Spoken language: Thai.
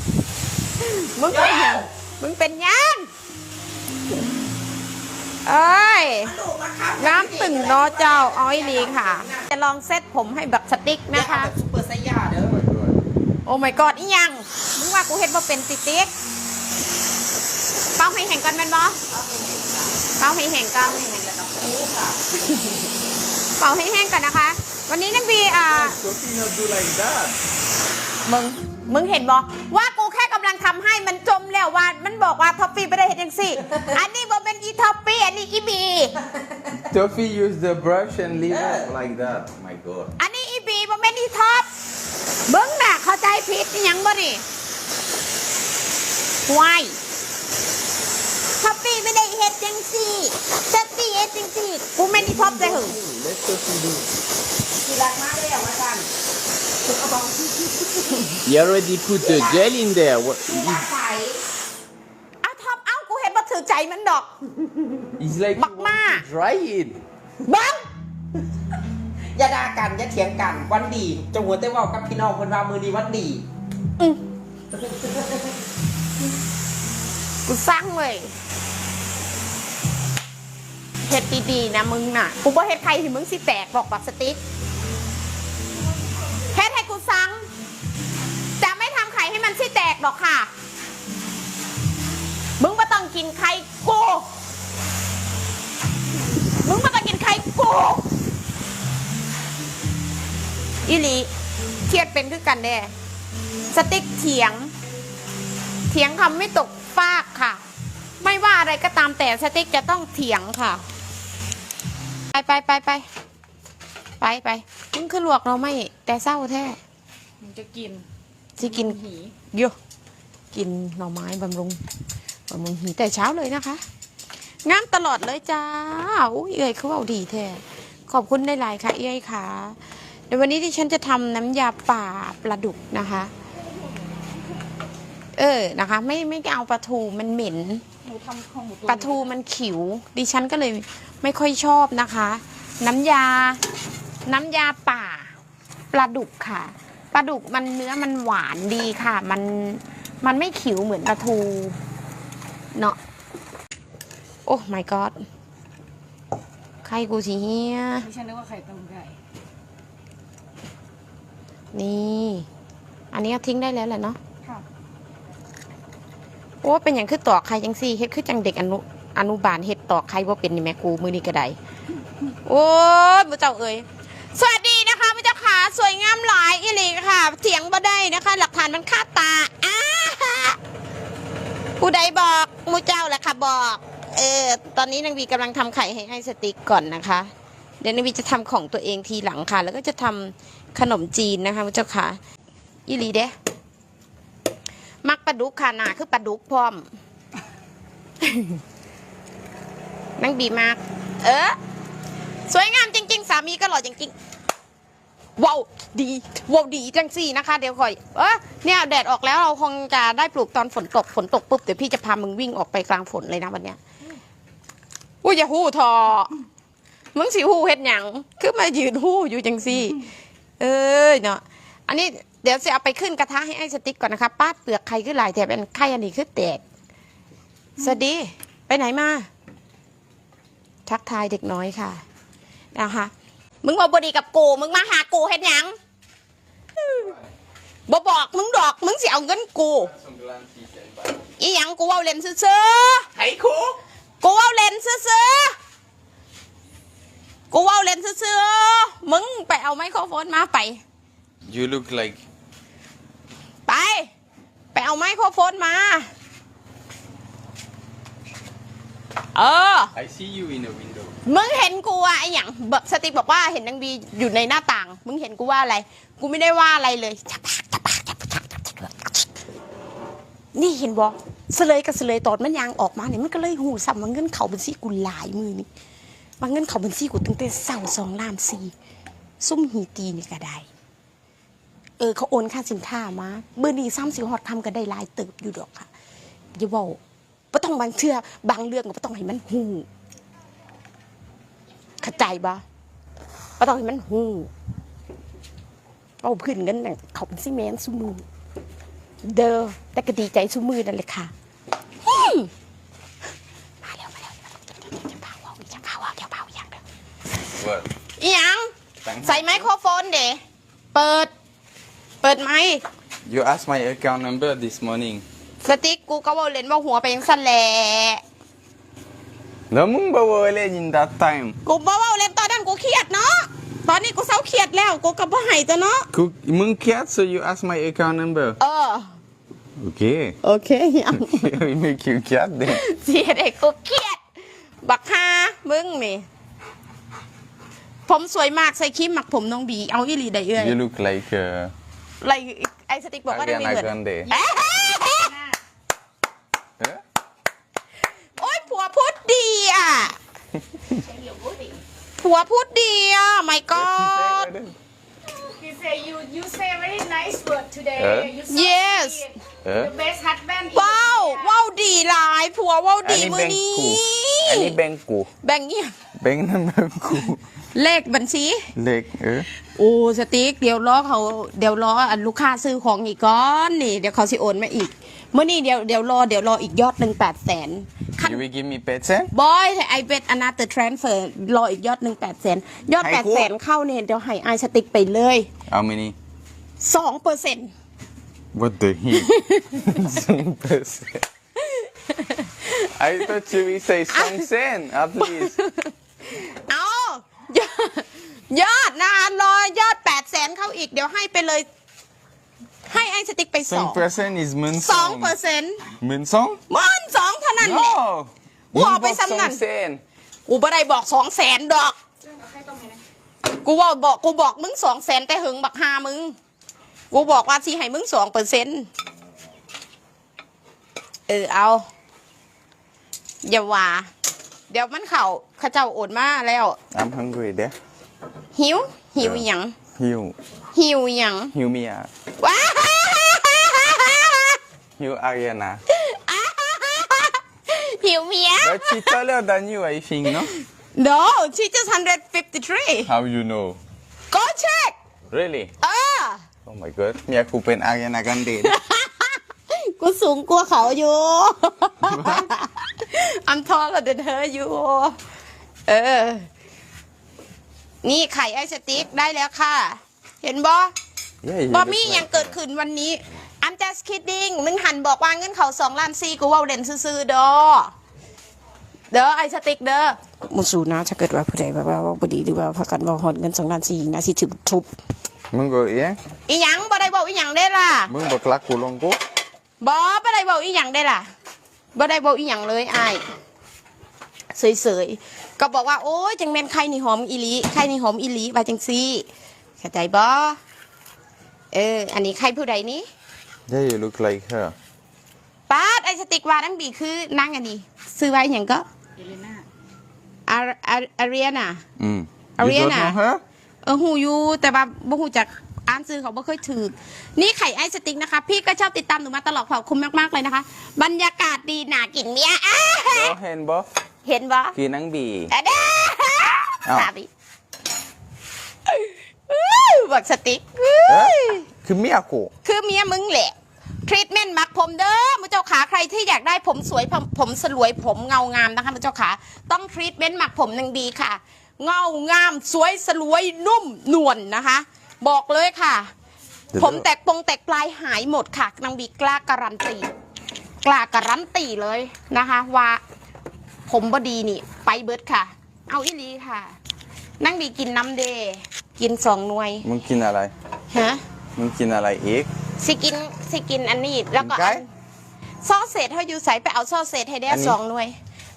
มึงเป็นหยังมึงเป็นหยังเอ้ยลูกมาครับน้ำตึงเนอเจ้าอ้อยลีค่ะ จะลองเซตผมให้แบบสติ๊กนะนะคะคะ ซุปเปอร์ไซย่าเด้อโอ้ my god อีหยัง มึงว่ากูเห็นว่าเป็นสติ๊กเป้าให้แห่งกันแมันบ่เป้าให้แห่งกันเป่าให้แห้งกันนะคะ วันนี้นักบีอ่า Sophie not do like that. มึง มึงเห็นบอว่ากูแค่กำลังทำให้มันจมแล้วว่า มันบอกว่าท็อฟฟี่ไม่ได้เห็นยังสิ อันนี้บอเป็นอีท็อฟฟี่อันนี้อีบี Sophie use the brush and leave it like that. Oh my god. อันนี้อีบีบอเป็นอีท็อปเบิ้งน่ะเข้าใจผิดอิหยังบ่นี่วายท็อฟฟี่ไม่ได้เห็ดยังสิเซตตี้เห็ดยังสิกูไม่ได้ท็อปเลยเหรอ Let Sophie do. ที่รักมากเลยอะมาจัน You already put the gel in there. What? ที่รักใสเอาท็อปเอากูเห็นบ่ถือใจมันดอก It's like you Bak want ma. to dry it. เบิ้งอย่าด่ากันอย่าเถียงกันวันดีจงหัวเต้เว่ากับพี่น้องคนว่ามือดีวันดีอืมกูสร้างเลยเฮ็ดดีๆนะมึงน่ะ กูบ่เฮ็ดใครที่มึงสิแตกบอกบักสติ๊ก ให้มันสิแตกหรอกค่ะ มึงไม่ต้องกินไข่กูมึงไม่ต้องกินไข่กูอีหลีเครียดเป็นคือกันแน่สติ๊กเถียง เถียงคำไม่ตกฟากค่ะ ไม่ว่าอะไรก็ตามแต่สติ๊กจะต้องเถียงค่ะ ไปไปไปไปไปไปมึงขึ้นลวกเราไม่แต่เศร้าแท้มันจะกิน สิกินหีเยอะกินหน่อไม้บำรุงบำรุงหีแต่เช้าเลยนะคะงามตลอดเลยจ้าอุ้ยเอ้ยเขาเอาดีแท้ขอบคุณได้หลายๆค่ะ เอ้ยค่ะเดี๋ยววันนี้ที่ฉันจะทำน้ำยาป่าปลาดุกนะคะ เออนะคะ ไม่ไม่เอาปลาทูมันเหม็นหนูทำของหมูปลาทูมันขิว ดิฉันก็เลยไม่ค่อยชอบนะคะ น้ำยา น้ำยาป่าปลาดุกค่ะ ปลาดุกมันเนื้อมันหวานดีค่ะ มันมันไม่ขิวเหมือนปลาทูเนาะโอ้ my god ใครกูสิเฮียดิฉันนึกว่าไข่ต้มไก่นี่ อันนี้ก็ทิ้งได้แล้วแหละเนาะค่ะโอ้เป็นอย่างคือตอกใครจังซี่เฮ็ดคือจังเด็กอนุอนุบาลเฮ็ดตอกใครว่าเป็นนี่แม่กูมือนี้ก็ได้โอ้ยพระเจ้าเอ๋ยสวัสดี สวยงามหลายอีหลีค่ะเสียงบ่ได้นะคะ หลักฐานมันคาตาอ้าผู้ใดบอกมูเจ้าแหละค่ะบอก เออตอนนี้นางวีกำลังทำไข่ให้ไอ้สติ๊กก่อนนะคะ เดี๋ยวนางวีจะทำของตัวเองทีหลังค่ะ แล้วก็จะทำขนมจีนนะคะพระเจ้าค่ะอีหลีเด้มักปลาดุกค่ะนาคือปลาดุกพร้อมนั่งบีมาก เออ สวยงามจริง ๆ สามีก็หล่อจริง ๆ ว้าวดีว้าวดีจังสี่นะคะ เดี๋ยวคอยเออเนี่ยแดดออกแล้วเราคงจะได้ปลูกตอนฝนตกฝนตกปุ๊บเดี๋ยวพี่จะพามึงวิ่งออกไปกลางฝนเลยนะวันเนี้ยอุ้ยอย่าหู้ทอมึงสิหู้เฮ็ดหยังคือมายืนหู้อยู่จังสี่ เอ้ยเนาะอันนี้เดี๋ยวจะเอาไปขึ้นกระทะให้ไอ้สติ๊กก่อนนะคะป้าดเปลือกไข่ขึ้นหลายแถบเป็นไข่อันนี้คือแตกสวัสดีไปไหนมาทักทายเด็กน้อยค่ะนะคะ มึงมาบดีกับกูมึงมาหากูเฮ็ดหยังบอบอกมึงดอกมึงสิเอาเงินกู Some glances and bye. อีหยังกูเว่าเล่นซื่อไห้คุๆกูเว่าเล่นซื่อๆกูเว่าเล่นซื่อๆมึงไปเอาไมโครโฟนมาไป You look like ไป ไปเอาไมโครโฟนมา เออ I see you in the window. มึงเห็นกูอะไออย่างแบบสติ๊กบอกว่าเห็นนางบีอยู่ในหน้าต่าง มึงเห็นกูว่าอะไร กูไม่ได้ว่าอะไรเลยนี่เห็นบอเสลยกับเสลยตอดมันยางออกมาเนี่ยมันก็เลยหูสับมันเงินเขาเป็นซี่กูหลายมือนี่มันเงินเขาเป็นซี่กูตั้งแต่เสาสองล้านสี่ซุ่มหีตีนี่ก็ได้ เออเขาโอนค่าสินค้ามาเบอร์นี้ซ้ำสิฮอดคำก็ได้หลายเติบอยู่ดอกค่ะอย่าบอก บ่ต้องบางเชื่อบางเรื่องก็บ่ต้องให้มันหูเข้าใจบ่บ่ต้องให้มันหูเอาพื้นกันน่ะเขาเป็นซีเมนต์ซุมือเด้อแต่ก็ดีใจซุมือนั่นแหละค่ะมาเร็วมาเร็วจะเผาเอกจะเผาเอาจะเผาอย่างเด้อ What? อีหยังใส่ไมโครโฟนเดเปิด เปิดไหมค์ You asked my account number this morning. สติ๊กกูก็ว่าเล่นว่าหัวไปยังสั่นแหละ No mong bawala in that time. กูบอกว่าเล่นตอนนั้นกูเครียดเนาะตอนนี้กูเศร้าเครียดแล้วกูก็บ่ให้ตัวเนาะ Cook mong cat, so you ask my account number. เออ Okay. โอเคยัง we make you cat then. เสียเด็กกูเครียด บักฮามึงนี่ผมสวยมากใส่ครีมหมักผมน้องบี เอาอีหลีได้เอ้ย You look like uh, อะไรไอสติ๊กบอกว่าได้ไม่ Ariana เหมือน Grande. เอ๊ะ Huh? โอ้ยผัวพูดดีอะ ผัวพูดดีอะ my god You say you you say very nice word today Huh? you so Yes. sweet. Huh? the best husband in ว้าว India. ว้าวดีหลายผัวว้าวดี Ani มือนี้ bengku. Ani bengku. แบ่งเงี้ย Beng na bengku. เลขบัญชี Like, eh? โอ้สติ๊กเดี๋ยวล้อเขาเดี๋ยวล้ออันลูกค้าซื้อของอีกก้อนนี่ เดี๋ยวเขาสิโอนมาอีก เมื่อนี้เดี๋ยวเดี๋ยวรอเดี๋ยวรออีกยอดหนึ่งแปดแสนคัน You will give me pets, บอยไอเบทอนาเตอร์ทรานเฟอร์รออีกยอดหนึ่งแปดแสนยอดให้แปดกูแสนเข้าเนี่ยเดี๋ยวให้ไอสติ๊กไปเลย How many? สองเปอร์เซ็นต์ What the heck? Some percent. I thought you will say some cent at least. เอายอดยอดนะรอยอดแปดแสนเข้าอีกเดี๋ยวให้ไปเลย ให้ไอสติ๊กไปสอง Some percent is สองเปอ mensong. ร์เซ็นต์ Mensong? มันสองเท่านั้นแหละ No. Wow, You may bought some some nan. cent. กูไม่ได้บอกสองแสนดอก กูว่าบอกกูบอกมึงสองแสนแต่หึงบักฮามึง กูบอกว่าสิให้มึงสองเปอร์เซ็นต์เออเอา อย่าว่า เดี๋ยวมันเข่าเข้าเจ้าโอนมาแล้ว I'm hungry there. หิว หิวอหย่าง Heal. หิวอหย่าง Heal me out. ว้า Heal Ariana. หิวเมีย But she taller than you, I think, no? no she just 153 How you know? go check Really? เออ Oh my god. เมียกูเป็น Ariana Grande. กูสูงกว่าเขาอยู่ I'm taller than her อยู่เออ นี่ไข่ไอสติ๊กได้แล้วค่ะ เห็นบ่ Yeah, you บอ look มี่ like ยังเกิดขึ้นวันนี้ I'm just kidding มึงหันบอกว่าเงินเขาสองล้านสี่กูเว่าเล่นซื่อๆเด้อ เด้อไอสติ๊กเด้อมุสูนะถ้าเกิดว่าผู้ใดแบบว่าว่าบดีหรือว่าพักกันว่าหอนเงินสองล้านสี่นะสิถึงทุบ มึงก็เอ๊ะอีหยังบ่ได้บอกอีหยังได้ล่ะมึงบอกรักกูลงกูบอบ่ได้บอกอีหยังได้ล่ะบ่ได้บอกอีหยังเลยอาย เสยๆก็บอกว่าโอ้ยจังแม่นไข่นี่หอมอีหลีไข่นี่หอมอีหลีว่าจังซี่เข้าใจบ่เออ อันนี้ไข่ผู้ใดนี้ Yeah you look like her ป้าดไอสติกว่านังบีคือนั่งอันนี้ ซื้อไว้อย่างก็เอเลน่าอาอาอาเรียน่ะอืม Ariana You don't know her เออหูอยู่แต่ว่าบ่หูจากอ่านซื้อเขาบ่เคยถือนี่ไข่ไอสติ๊กนะคะ พี่ก็ชอบติดตามหนูมาตลอดขอบคุณมากๆเลยนะคะ บรรยากาศดีหนากินเมียอะเราเห็นบ่ เห็นบ่กินนังบีอะเด้อ้าวสาบิบักสติ๊กเอ๊ะคือเมียกูคือเมียมึงแหละทรีทเมนต์มักผมเด้อมุเจ้าขาใครที่อยากได้ผมสวยผมผมสลวยผมเงางามนะคะมุเจ้าขาต้องทรีทเมนต์หมักผมนางบีค่ะ เงางามสวยสลวยนุ่มนวลนะคะ บอกเลยค่ะ ผมแตกปงแตกปลายหายหมดค่ะนางบีกล้าการันตีกล้าการันตีเลยนะคะ ว่า ผมบดีนี่ ไปเบิดค่ะ เอาอีหลีค่ะ นั่งบีกินน้ำเดกินสองหน่วยมึงกินอะไร ฮะมึงกินอะไรอีก สิกินสิกินอันนี้แล้วก็กินไก่อันซอสเศษเขาอยู่ใส่ไปเอาซอสเศษให้ได้อันนี้ สองหน่วย